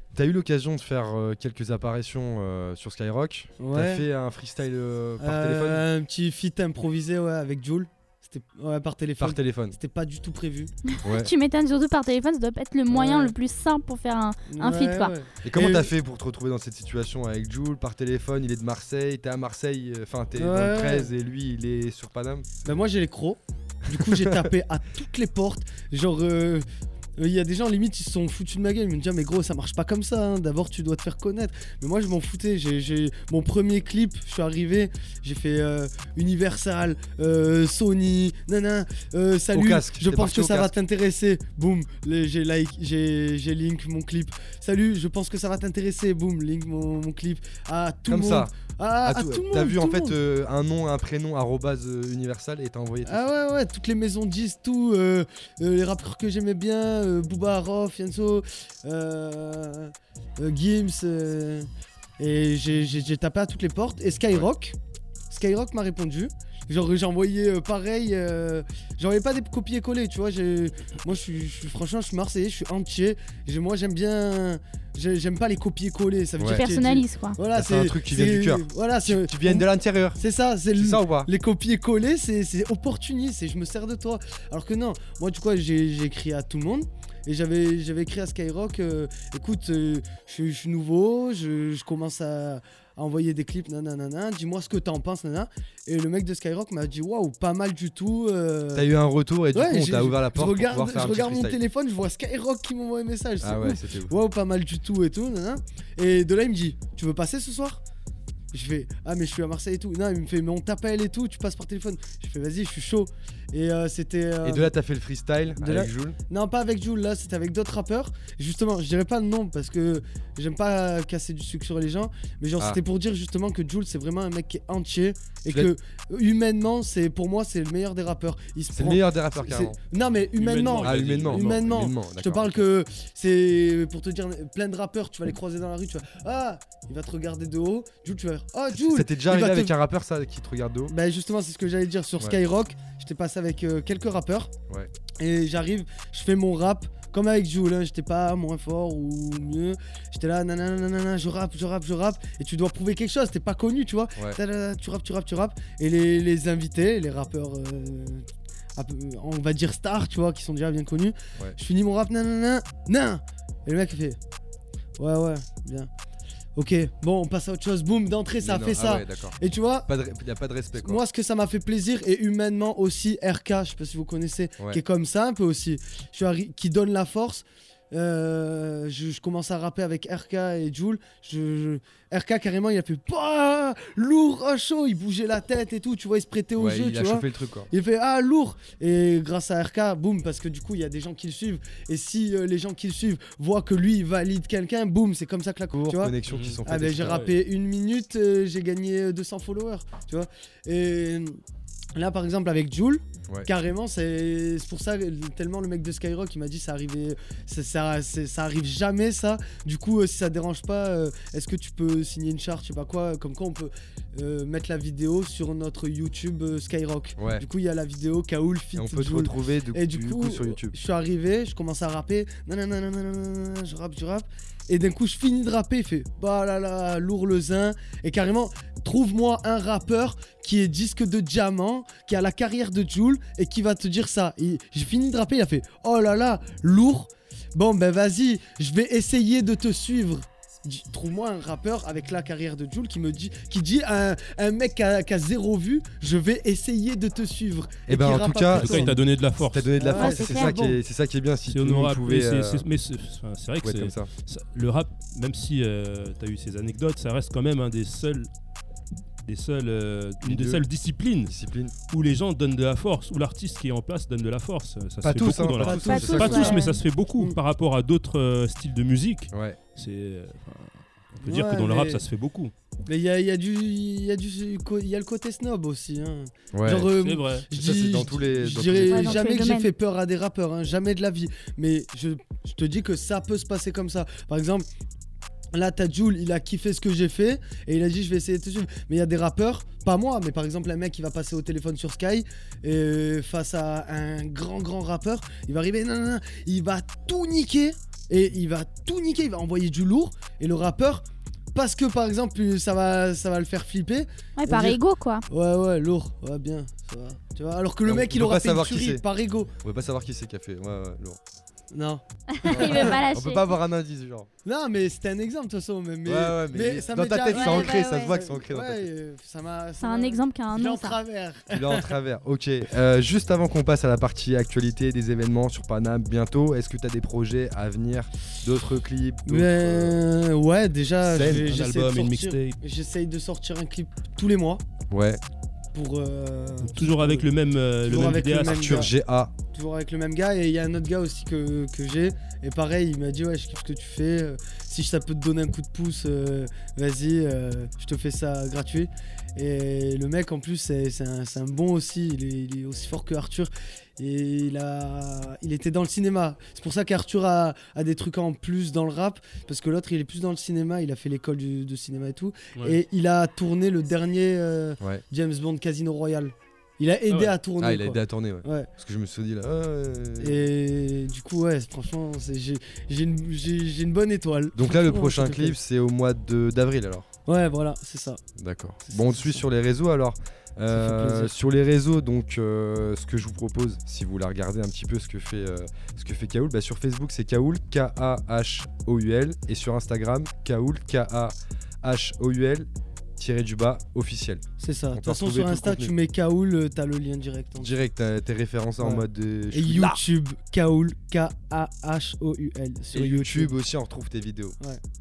T'as eu l'occasion de faire euh, quelques apparitions euh, sur Skyrock? T'as Ouais. fait un freestyle euh, par Euh, téléphone? Un petit feat improvisé, ouais, avec Joule. C'était ouais, par téléphone. Par téléphone. C'était pas du tout prévu. Ouais. Tu m'étonnes surtout par téléphone, ça doit pas être le moyen Ouais. le plus simple pour faire un. Un Ouais, feat, quoi. ouais. Et comment Et- t'as fait pour te retrouver dans cette situation avec Jules par téléphone? Il est de Marseille, t'es à Marseille, euh, enfin t'es dans Ouais. le 13 et lui il est sur Paname? Bah moi j'ai les crocs. Du coup j'ai tapé à toutes les portes. Genre euh, il y a des gens limite ils se sont foutus de ma gueule. Ils me disent ah, mais gros ça marche pas comme ça. hein. D'abord tu dois te faire connaître. Mais moi je m'en foutais. J'ai, mon premier clip. Je suis arrivé. J'ai fait euh, Universal, euh, Sony, nana. euh, salut. casque, je pense que ça va t'intéresser. Boum. J'ai like, j'ai, j'ai link mon clip. Salut. Je pense que ça va t'intéresser. Boum. Link mon, mon clip. À tout Comme le monde. ça. Ah, à tout- tout le T'as vu tout en fait euh, un nom, un prénom, arrobase euh, universal et t'as envoyé tout ça. Ah ouais ouais toutes les maisons disent tout euh, euh, les rappeurs que j'aimais bien Booba Arof Yanso Gims et j'ai tapé à toutes les portes. Et Skyrock Skyrock m'a répondu genre j'ai envoyé euh, pareil euh, j'envoyais pas des copier-coller tu vois j'ai- moi je suis, franchement je suis marseillais je suis entier moi j'aime bien j'ai- j'aime pas les copier-coller ça veut Ouais. dire que tu- Personnalise quoi. voilà C'est un truc qui vient du cœur. voilà c'est Tu viens de l'intérieur. c'est ça c'est le- ça ou pas les copier-coller, c'est c'est opportuniste et je me sers de toi. Alors que non, moi, tu vois, j'ai écrit à tout le monde et j'avais j'avais écrit à Skyrock euh, écoute, euh, je suis- je suis nouveau, je, je commence à, à envoyer des clips, nanana, dis-moi ce que t'en penses, nanana. Et le mec de Skyrock m'a dit waouh, pas mal du tout. euh, T'as eu un retour et du ouais, coup on t'a ouvert la je porte regarde, pour pouvoir faire je un regarde mon téléphone, je vois Skyrock qui m'envoie un message. c'est Ah ouais. Waouh, pas mal du tout et tout. nanana. Et de là, il me dit Tu veux passer ce soir? Je fais Ah, mais je suis à Marseille et tout. Non, il me fait Mais on t'appelle et tout, tu passes par téléphone. Je fais Vas-y, je suis chaud. Et euh, c'était. euh, Et de là t'as fait le freestyle de avec là- Jules. Non, pas avec Jules, là, c'était avec d'autres rappeurs. Justement, je dirais pas le nom parce que j'aime pas casser du sucre sur les gens. Mais genre, Ah. c'était pour dire justement que Jules, c'est vraiment un mec qui est entier. Et que humainement, c'est pour moi, c'est le meilleur des rappeurs. Il se C'est le meilleur des rappeurs carrément. Non, mais humainement. Humainement, Ah humainement. humainement. humainement Je te parle que c'est pour te dire plein de rappeurs, tu vas les croiser dans la rue, tu vas Ah, il va te regarder de haut. Jules, tu vas faire Ah, Jules C'était déjà arrivé te- avec un rappeur ça qui te regarde de haut Bah, justement, c'est ce que j'allais dire sur Ouais. Skyrock. J'étais passé avec euh, quelques rappeurs. Ouais. Et j'arrive, je fais mon rap. Comme avec Jules, hein, j'étais pas moins fort ou mieux. J'étais là, nanana, nanana, je rappe, je rappe, je rappe. Et tu dois prouver quelque chose, t'es pas connu, tu vois. Ouais. Ta-da-da, Tu rappes, tu rappes, tu rappes. Et les, les invités, les rappeurs, euh, peu- on va dire stars, tu vois, qui sont déjà bien connus. Ouais. Je finis mon rap, nanana, nan. Et le mec il fait, ouais, ouais, bien. Ok, bon, on passe à autre chose. Boum, d'entrée, ça a fait ça. Ah ouais, d'accord. Et tu vois, Pas de, y a pas de respect quoi. moi, ce que ça m'a fait plaisir, et humainement aussi, RK, je sais pas si vous connaissez, Ouais. qui est comme ça un peu aussi, je suis arri- qui donne la force. Euh, je, je commence à rapper avec RK et. Je, je- RK carrément, il a fait bah, lourd, oh, chaud, il bougeait la tête et tout, tu vois, il se prêtait au Ouais, jeu, il tu a vois. le truc quoi. Il fait ah lourd et grâce à RK, boum, parce que du coup il y a des gens qui le suivent et si euh, les gens qui le suivent voient que lui il valide quelqu'un, boum, c'est comme ça que la Cours, tu vois. connexions qui Mhm. sont Ah ben j'ai rappé une minute, euh, j'ai gagné 200 followers, tu vois. Et Là, par exemple, avec Jules, Ouais. carrément, c'est pour ça, tellement le mec de Skyrock, il m'a dit ça arrivait, ça, arrive jamais ça. Du coup, euh, si ça dérange pas, euh, est-ce que tu peux signer une charte, je sais pas quoi, comme quoi on peut euh, mettre la vidéo sur notre YouTube Skyrock. Ouais. Du coup, il y a la vidéo Kaoul Fit Et on peut te retrouver du, Et du, du coup, coup, sur YouTube. je suis arrivé, je commence à rapper, nanana, nanana, je rappe, je rappe, et d'un coup je finis de rapper, il fait bah là là, lourd le zin, et carrément, trouve-moi un rappeur qui est disque de diamant, qui a la carrière de Jules, et qui va te dire ça. Et J'ai fini de rapper, il a fait oh là là, lourd, bon ben vas-y, je vais essayer de te suivre. Trouve-moi un rappeur avec la carrière de Jules qui me dit, qui dit à un, un mec qui a, qui a zéro vue, je vais essayer de te suivre. Eh ben, qui en tout cas, En après tout cas, toi. il t'a donné de la force. T'as donné de la Ouais, force, c'est ça, qui est- c'est ça qui est bien. Si C'est tout le monde honorable. pouvait, mais c'est- euh, c'est- mais vrai que comme ça. ça- le rap, même si tu as eu ces anecdotes, ça reste quand même un des seuls, des seuls, euh, une des seules disciplines Discipline. où les gens donnent de la force, où l'artiste qui est en place donne de la force. Ça se Pas fait tous, beaucoup hein, dans la pas rap. tous. Pas c'est tous, ça Pas qui- tous, ouais. mais ça se fait beaucoup Mm. par rapport à d'autres euh, styles de musique. Ouais. C'est, euh, enfin, on peut dire que dans le rap, ça se fait beaucoup. Mais il y a, y a du, il y a du, il y a le côté snob aussi. Hein. Ouais. Genre, euh, C'est vrai. je dans je- tous les- je dans tous dirais Ouais, jamais que j'ai fait peur à des rappeurs, hein, jamais de la vie. Mais je, je te dis que ça peut se passer comme ça. Par exemple. Là, t'as Jules, il a kiffé ce que j'ai fait et il a dit je vais essayer de te suivre. Mais il y a des rappeurs, pas moi, mais par exemple un mec qui va passer au téléphone sur Sky et face à un grand grand rappeur, il va arriver, non, non, non, il va tout niquer et il va tout niquer, il va envoyer du lourd et le rappeur, parce que par exemple ça va, ça va le faire flipper, Ouais, par dire- ego, quoi. Ouais, ouais, lourd, ouais, bien, ça va. Tu vois, alors que le On mec, il pas aura fait une tuerie par ego. On veut pas savoir qui c'est qui a fait. Ouais, ouais, lourd. Non. Il veut pas lâcher. On peut pas avoir un indice, genre. Non, mais c'était un exemple, de toute façon. Mais, mais, ouais, ouais, mais, ça dans ta tête, c'est Ouais, ancré, ouais, ça se voit que c'est ancré dans ta tête. euh, ça m'a. C'est un exemple qui a un Il est nom, en travers. Il est en travers. Ok. Euh, juste avant qu'on passe à la partie actualité des événements sur Paname bientôt, est-ce que tu as des projets à venir D'autres clips euh, Mais, ouais, déjà, j'essaie de album, une sortir- mixtape? J'essaye de sortir un clip tous les mois Ouais. Pour. euh, Toujours avec le même, euh, le même avec le vidéaste. même Arthur GA. toujours avec le même gars et il y a un autre gars aussi que, que j'ai et pareil il m'a dit ouais je kiffe ce que tu fais euh, si ça peut te donner un coup de pouce euh, vas-y euh, je te fais ça gratuit. Et le mec en plus c'est un, bon aussi. Il est, il est aussi fort que Arthur. Et il a il était dans le cinéma. C'est pour ça qu'Arthur a, a des trucs en plus dans le rap parce que l'autre il est plus dans le cinéma. Il a fait l'école du- de cinéma et tout. Ouais. et il a tourné le dernier euh, Ouais. James Bond Casino Royale il a aidé ouais. à tourner Ah, il a quoi. aidé à tourner, ouais. ouais Parce que je me suis dit là. et du coup, ouais, franchement, c'est- j'ai une, bonne étoile. Donc là, le prochain clip, c'est au mois de- d'avril alors. Ouais, voilà, c'est ça. D'accord. Bon, on te suit sur les réseaux alors. Euh, sur les réseaux, donc euh, ce que je vous propose, si vous voulez regarder un petit peu ce que fait, euh, ce que fait Kaoul, bah, sur Facebook c'est Kaoul, K-A-H-O-U-L, et sur Instagram, Kaoul, K-A-H-O-U-L, tiré du bas, officiel. C'est ça. De toute façon, sur Insta, tu mets Kaoul, euh, t'as le lien direct. en dessous. Direct, tes références en mode. euh, Et. YouTube, Kaoul, K-A-H-O-U-L. Sur Et YouTube. YouTube aussi, on retrouve tes vidéos. Ouais.